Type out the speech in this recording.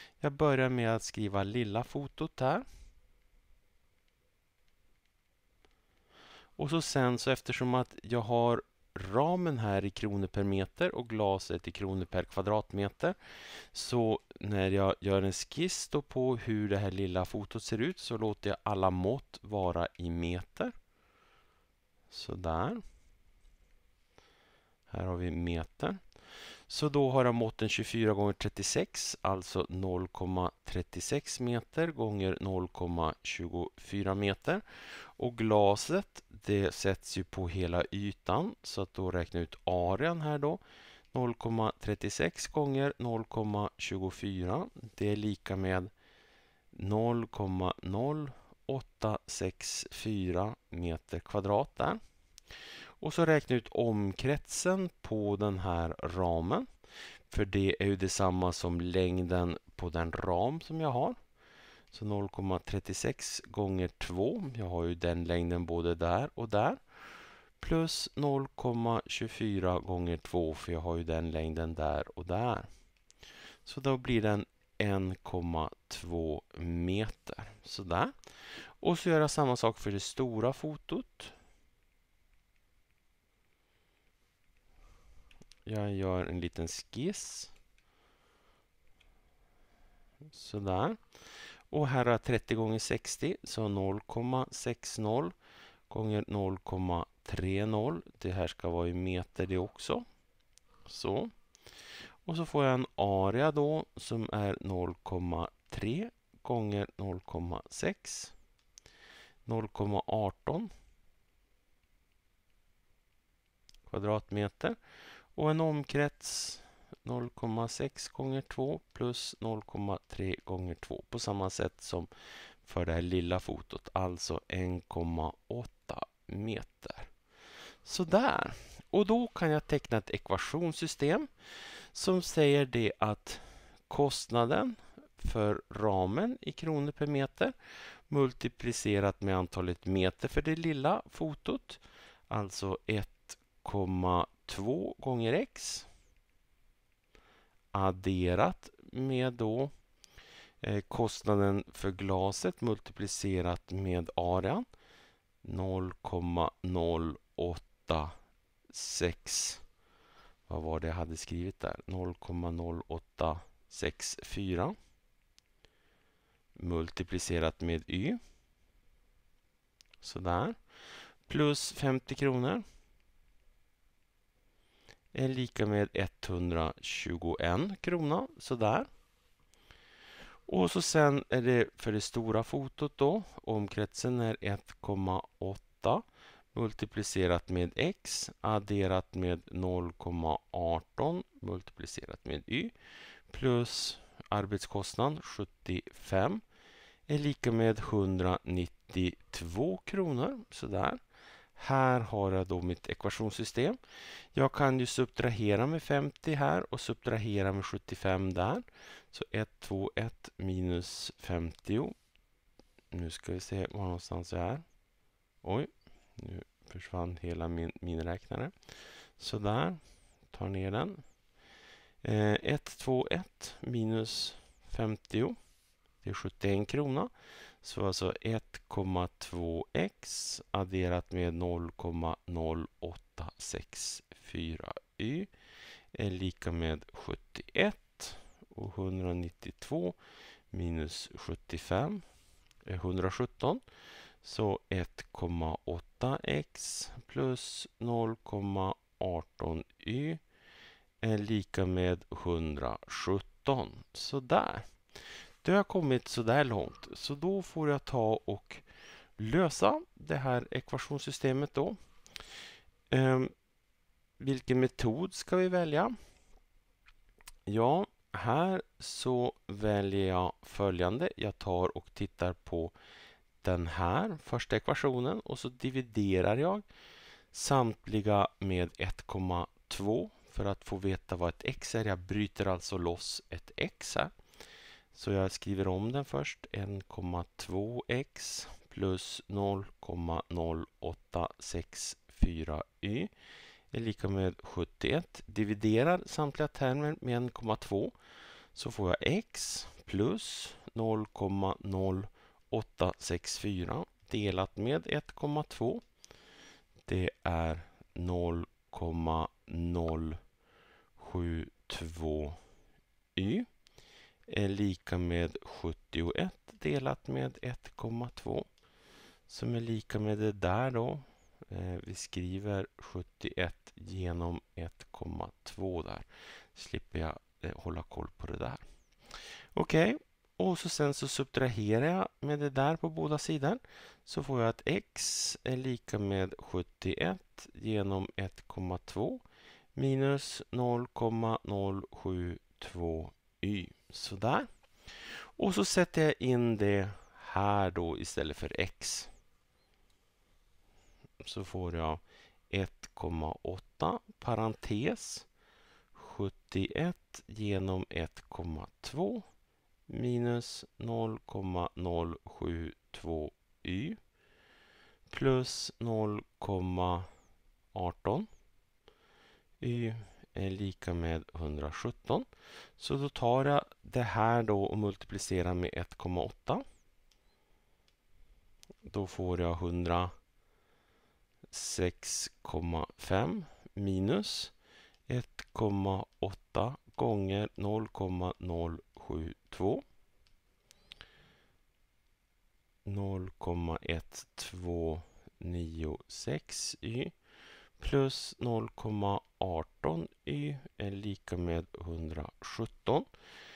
Jag börjar med att skriva lilla fotot här. Och så sen så eftersom att jag har ramen här i kronor per meter och glaset i kronor per kvadratmeter. Så när jag gör en skiss på hur det här lilla fotot ser ut så låter jag alla mått vara i meter. Sådär. Här har vi meter. Så då har jag måtten 24 gånger 36, alltså 0,36 meter gånger 0,24 meter. Och glaset, det sätts ju på hela ytan, så att då räknar jag ut arean här då. 0,36 gånger 0,24, det är lika med 864 meter kvadrat där. Och så räkna ut omkretsen på den här ramen. För det är ju detsamma som längden på den ram som jag har. Så 0,36 gånger 2. Jag har ju den längden både där och där. Plus 0,24 gånger 2 för jag har ju den längden där och där. Så då blir den 1,2 meter. Sådär. Och så gör jag samma sak för det stora fotot. Jag gör en liten skiss. Sådär. Och här har jag 30 gånger 60, så 0,60 gånger 0,30. Det här ska vara i meter det också. Så. Och så får jag en area då som är 0,3 gånger 0,6. 0,18 kvadratmeter. Och en omkrets 0,6 gånger 2 plus 0,3 gånger 2 på samma sätt som för det här lilla fotot, alltså 1,8 meter. Sådär. Och då kan jag teckna ett ekvationssystem som säger det att kostnaden för ramen i kronor per meter multiplicerat med antalet meter för det lilla fotot, alltså 1,2 gånger x adderat med då eh, kostnaden för glaset multiplicerat med arean 0,086 vad var det jag hade skrivit där? 0,0864 multiplicerat med y. Sådär. Plus 50 kronor är lika med 121 krona. Sådär. Och så sen är det för det stora fotot då. Omkretsen är 1,8 multiplicerat med x adderat med 0,18 multiplicerat med y plus arbetskostnad 75 är lika med 192 kronor. Sådär. Här har jag då mitt ekvationssystem. Jag kan ju subtrahera med 50 här och subtrahera med 75 där. Så 1, 2, 1 minus 50. Nu ska vi se var någonstans jag är. Oj, nu försvann hela min miniräknare. räknare. Sådär, tar ner den. 1, 2, 1 minus 50. Det är 71 krona. Så alltså 1,2x adderat med 0,0864y är lika med 71 och 192 minus 75 är 117. Så 8x plus 0,18y är lika med 117. Sådär. Det har kommit sådär långt. Så då får jag ta och lösa det här ekvationssystemet då. Ehm, vilken metod ska vi välja? Ja, här så väljer jag följande. Jag tar och tittar på den här första ekvationen och så dividerar jag samtliga med 1,2 för att få veta vad ett x är. Jag bryter alltså loss ett x här. Så jag skriver om den först. 1,2x plus 0,0864 y är lika med 71. Dividerar samtliga termer med 1,2 så får jag x plus 864 delat med 1,2. Det är 0,072 y är lika med 71 delat med 1,2 som är lika med det där då. Eh, vi skriver 71 genom 1,2 där. Slipper jag eh, hålla koll på det där. Okej, okay och så sen så subtraherar jag med det där på båda sidor. Så får jag att x är lika med 71 genom 1,2 minus 0,072 y. Sådär. Och så sätter jag in det här då istället för x. Så får jag 1,8 parentes 71 genom 1,2 minus 0,072 y plus 0,18 y är lika med 117. Så då tar jag det här då och multiplicerar med 1,8. Då får jag 106,5 minus 1,8 gånger 0,072. 0,1296 y plus 0,18 y är lika med 117.